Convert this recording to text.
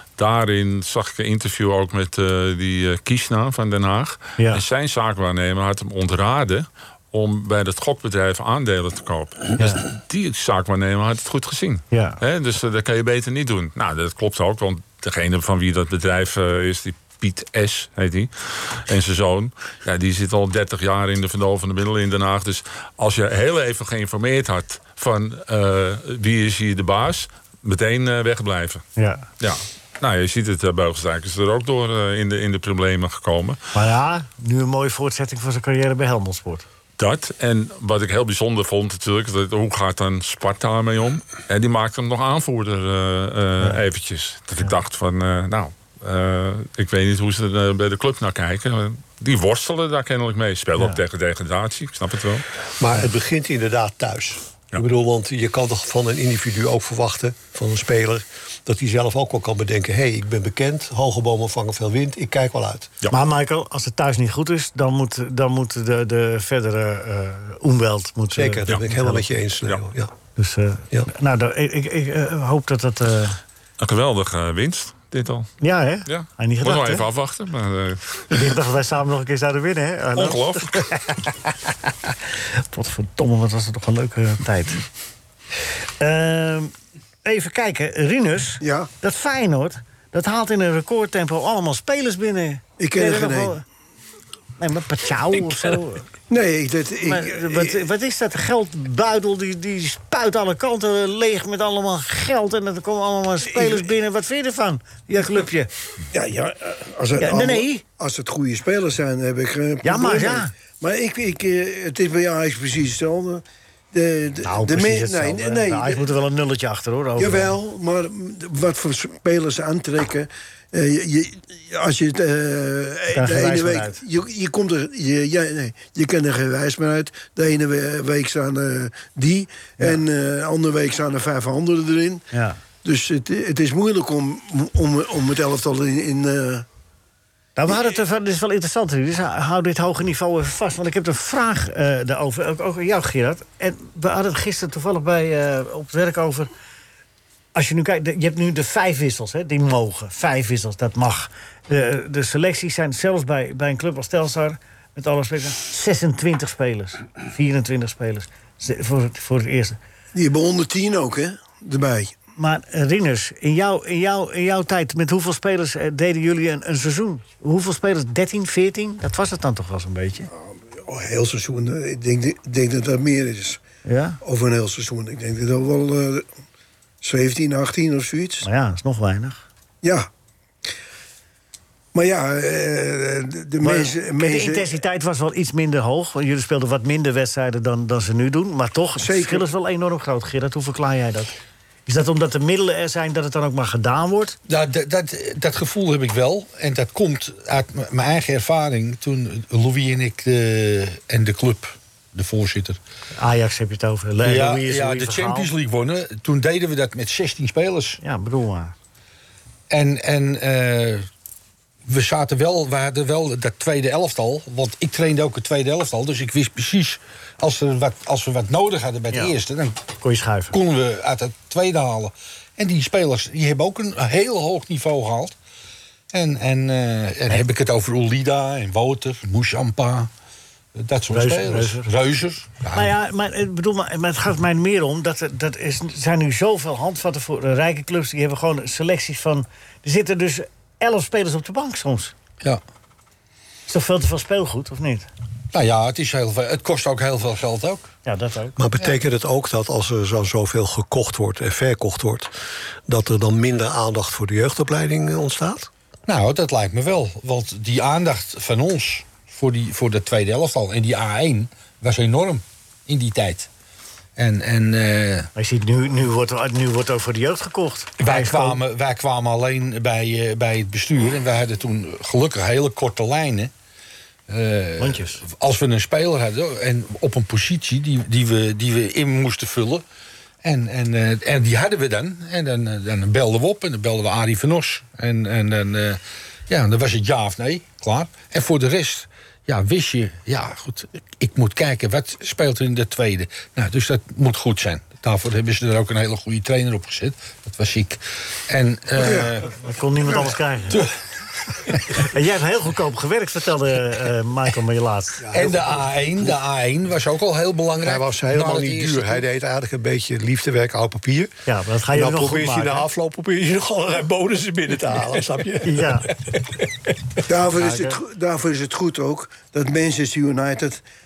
Daarin zag ik een interview ook met eh, die eh, Kiesna van Den Haag. Ja. En zijn zaakwaarnemer had hem ontraden om bij dat gokbedrijf aandelen te kopen. Dus die zaakwaarnemer had het goed gezien. Ja. Hè, dus eh, dat kan je beter niet doen. Nou, dat klopt ook, want degene van wie dat bedrijf eh, is, die Piet S. heet die, en zijn zoon, ja, die zit al 30 jaar in de verdovende middelen in Den Haag. Dus als je heel even geïnformeerd had van eh, wie is hier de baas, meteen eh, wegblijven. Ja. Ja. Nou, je ziet het, uh, is er ook door eh, in, de, in de problemen gekomen. Maar ja, nu een mooie voortzetting van zijn carrière bij Helmond Sport. Dat. En wat ik heel bijzonder vond natuurlijk, dat, hoe gaat dan Sparta ermee om? En die maakte hem nog aanvoerder eh, eh, eventjes. Dat ik dacht van, eh, nou, eh, ik weet niet hoe ze er eh, bij de club naar kijken. Eh, Die worstelen daar kennelijk mee. Spelen op tegen degradatie, ik snap het wel. Maar het begint inderdaad thuis. Ja. Ik bedoel, want je kan toch van een individu ook verwachten, van een speler, dat hij zelf ook wel kan bedenken: hé, hey, ik ben bekend, hoge bomen vangen veel wind, ik kijk wel uit. Ja. Maar Michael, als het thuis niet goed is, dan moet, dan moet de, de verdere eh omweld... Moet, eh, Zeker, dat ben ik helemaal met je eens. Ja. Leo. Ja. Dus, eh, Ja. Nou, dan- ik, ik, ik eh, hoop dat dat... eh, Een geweldige eh, winst, dit al. ja, hè? Ja. Hij niet Moet nog gedacht, hè? even afwachten. Maar, eh, Ik dacht dat wij samen nog een keer zouden winnen, hè? Arno? ongelooflijk. Potverdomme, wat was het toch een leuke tijd. Ehm, even kijken, Rinus. Ja. Dat Feyenoord, dat haalt in een recordtempo allemaal spelers binnen. Ik ken Nee, er dat geen nog één. wel- Nee, maar Pachau of zo. Nee, ik, dat, ik, Maar wat, ik- wat is dat? De geldbuidel die, die spuit alle kanten leeg met allemaal geld. En er komen allemaal spelers binnen. Wat vind je ervan? Ja, clubje. ja, ja, als, het Ja, nee, allemaal- nee. als het goede spelers zijn, heb ik geen Ja, maar probleem. ja. Maar ik, ik, eh, het is bij Ajax precies hetzelfde. De, de, Nou, de precies me- hetzelfde. nee, nee, Nou, hij moet er wel een nulletje achter, hoor. overal. Jawel, maar wat voor spelers ze aantrekken. eh, je, je- als je het eh, kan de geen wijs ene meer week. uit. Je, je, komt er, je, ja, nee, je kan er geen wijs meer uit. De ene we- week staan eh, die. En de andere week staan er vijf anderen erin. Ja. Dus het, het is moeilijk om, om, om het elftal in. in eh, Nou, we hadden het ervan, dit is wel interessant. Dus hou dit hoge niveau even vast. Want ik heb een vraag eh daarover, ook, ook aan jou Gerard. En we hadden het gisteren toevallig bij, eh, op het werk over... Als je nu kijkt, de- je hebt nu de vijf wissels, hè, die mogen. Vijf wissels, dat mag. De, de selecties zijn zelfs bij, bij een club als Telstar... met alle respect, 26 spelers. 24 spelers. Ze- Voor, het- voor het eerste. die hebben 110 ook, hè? Erbij. Maar eh, Rinus, in, jou, in, jou, in jouw tijd, met hoeveel spelers eh, deden jullie een, een seizoen? Hoeveel spelers? 13, 14? Dat was het dan toch wel zo'n beetje? Oh, heel seizoen. eh, Ik denk, ik denk dat dat meer is. Ja? Over een heel seizoen. Ik denk dat dat wel eh, 17, 18 of zoiets. Maar ja, dat is nog weinig. Ja. Maar ja, eh, de, de Maar mensen... de mensen- intensiteit was wel iets minder hoog. want Jullie speelden wat minder wedstrijden dan, dan ze nu doen. Maar toch, het Zeker. verschil is wel enorm groot. Gerard, hoe verklaar jij dat? Is dat omdat de middelen er zijn dat het dan ook maar gedaan wordt? Nou, dat, dat, dat gevoel heb ik wel. En dat komt uit m- mijn eigen ervaring toen Louis en ik de, en de club, de voorzitter. Ajax heb je het over. Le- ja, Louis is ja, Louis de Vergaal. Champions League wonnen. Toen deden we dat met 16 spelers. Ja, bedoel maar. En, en eh, we zaten wel, we hadden wel dat tweede elftal. Want ik trainde ook het tweede elftal. Dus ik wist precies, als, er wat, als we wat nodig hadden bij de Ja. eerste... dan Kon je schuiven. konden we uit het tweede halen. En die spelers die hebben ook een heel hoog niveau gehaald. En, en, eh, en dan heb ik het over Ulida en Wouter, Moesampa. Dat soort Reuzer, spelers. Reuzer. Reuzer. Ja, Maar Nou ja, maar, ik bedoel, maar, maar het gaat mij meer om. Dat, er- dat is, er zijn nu zoveel handvatten voor eh, rijke clubs. Die hebben gewoon selecties van. Er zitten dus elf spelers op de bank soms. ja. Is toch veel te veel speelgoed, of niet? Nou ja, het, is heel veel, het kost ook heel veel geld ook. Ja, dat ook. Maar betekent het ook dat als er zo zoveel gekocht wordt en verkocht wordt... dat er dan minder aandacht voor de jeugdopleiding eh, ontstaat? Nou, dat lijkt me wel. Want die aandacht van ons voor, die, voor de tweede elftal en die A1 was enorm in die tijd. En, en eh, Maar je ziet, nu, nu, wordt, nu wordt ook voor de jeugd gekocht. wij, kwamen, wij kwamen alleen bij, eh, bij het bestuur. En wij hadden toen gelukkig hele korte lijnen. Eh, Landjes. als we een speler hadden en op een positie die, die, we, die we in moesten vullen. En, en, eh, en die hadden we dan. En dan, eh, dan belden we op en dan belden we Arie van Os. En, en dan, eh, ja, dan was het ja of nee, klaar. En voor de rest ja, wist je, ja goed, ik moet kijken wat speelt er in de tweede. Nou, dus dat moet goed zijn. Daarvoor hebben ze er ook een hele goede trainer op gezet. Dat was ik. En eh, Dat kon niemand anders krijgen. En jij hebt heel goedkoop gewerkt, vertelde eh, Michael me laatst. En de A1, de A1 was ook al heel belangrijk. Hij was Na helemaal nou, het niet eerste duur. Hij deed eigenlijk een beetje liefdewerk oud papier. Ja, maar dat ga je dan nog goed probeert je maken. na afloop probeer je nog allerlei bonussen binnen te halen, snap je? hè? Ja, Daarvoor is, het, go- daarvoor is het goed ook dat Manchester United